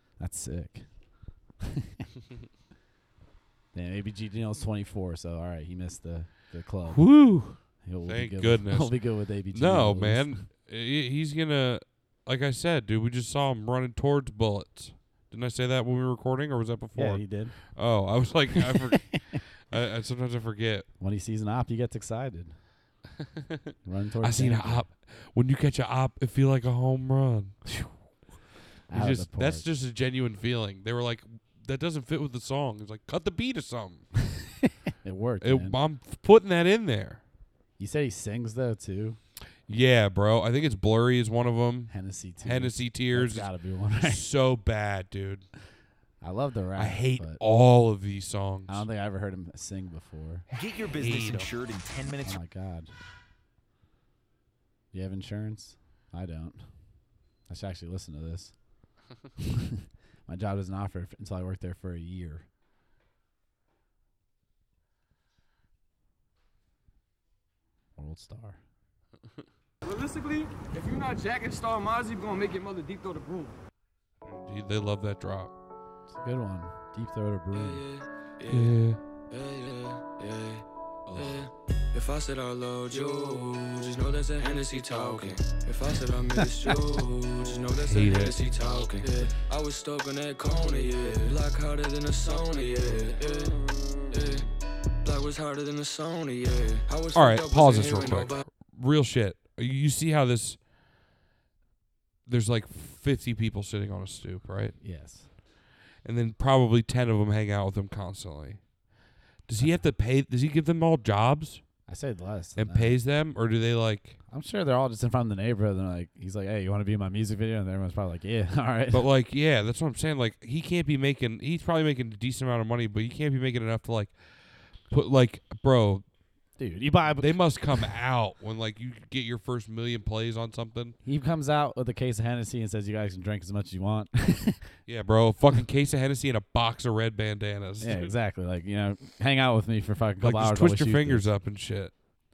That's sick. Damn, ABG Daniel's 24, so all right, he missed the, the club. Woo. He'll, we'll Thank be good goodness. With, he'll be good with ABG. No, Daniels. man. He- He's gonna. Like I said, dude, we just saw him running towards bullets. Didn't I say that when we were recording, or was that before? Yeah, he did. Oh, I was like, I, for, I, I sometimes I forget. When he sees an op, he gets excited. Run towards I seen a danger. op. When you catch a op, it feel like a home run. It's Out of the just- that's park. just a genuine feeling. They were like, that doesn't fit with the song. It's like, cut the beat or something. it worked. It- man. I'm putting that in there. You said he sings though too. Yeah, bro. I think it's blurry is one of them. Hennessy too. Hennessy That's tears is gotta be one. Right? so bad, dude. I love the rap. I hate but all of these songs. I don't think I ever heard him sing before. Get your business Hate 'em. insured in 10 minutes Oh my god. Do you have insurance? I don't. I should actually listen to this. my job doesn't offer it until I work there for a year. World star. Realistically, if you're not jacking Star Mozzie, we gonna make your mother deep throw the broom. Dude, they love that drop. It's a good one. Deep throat or brew. Yeah. Yeah, yeah, yeah, yeah. If I said I loved you, just know that's a Hennessy talking. If I said I missed you, just know that's a Hate it. Hennessy talking. Yeah. I was stuck on that corner, yeah. Block harder than a Sony, yeah. yeah, yeah. Block was harder than a Sony, yeah. I was All right, fucked up, pause wasn't this real hearing quick. nobody. Real shit. You- You see how this? There's like 50 people sitting on a stoop, right? Yes. And then probably 10 of them hang out with him constantly. Does he have to pay? Does he give them all jobs I said less. than and that. pays them, or do they like? I'm sure they're all just in front of the neighborhood. And they're like, he's like, hey, you want to be in my music video? And everyone's probably like, yeah, all right. But like, yeah, that's what I'm saying. Like, he can't be making. He's probably making a decent amount of money, but he can't be making enough to like put like, bro. Dude, you buy. They must come out when like you get your first million plays on something. He comes out with a case of Hennessy and says, you guys can drink as much as you want. Yeah, bro. A fucking case of Hennessy and a box of red bandanas. Yeah, exactly. Like you know, hang out with me for fucking Like couple just hours. twist while your we shoot fingers this. up and shit.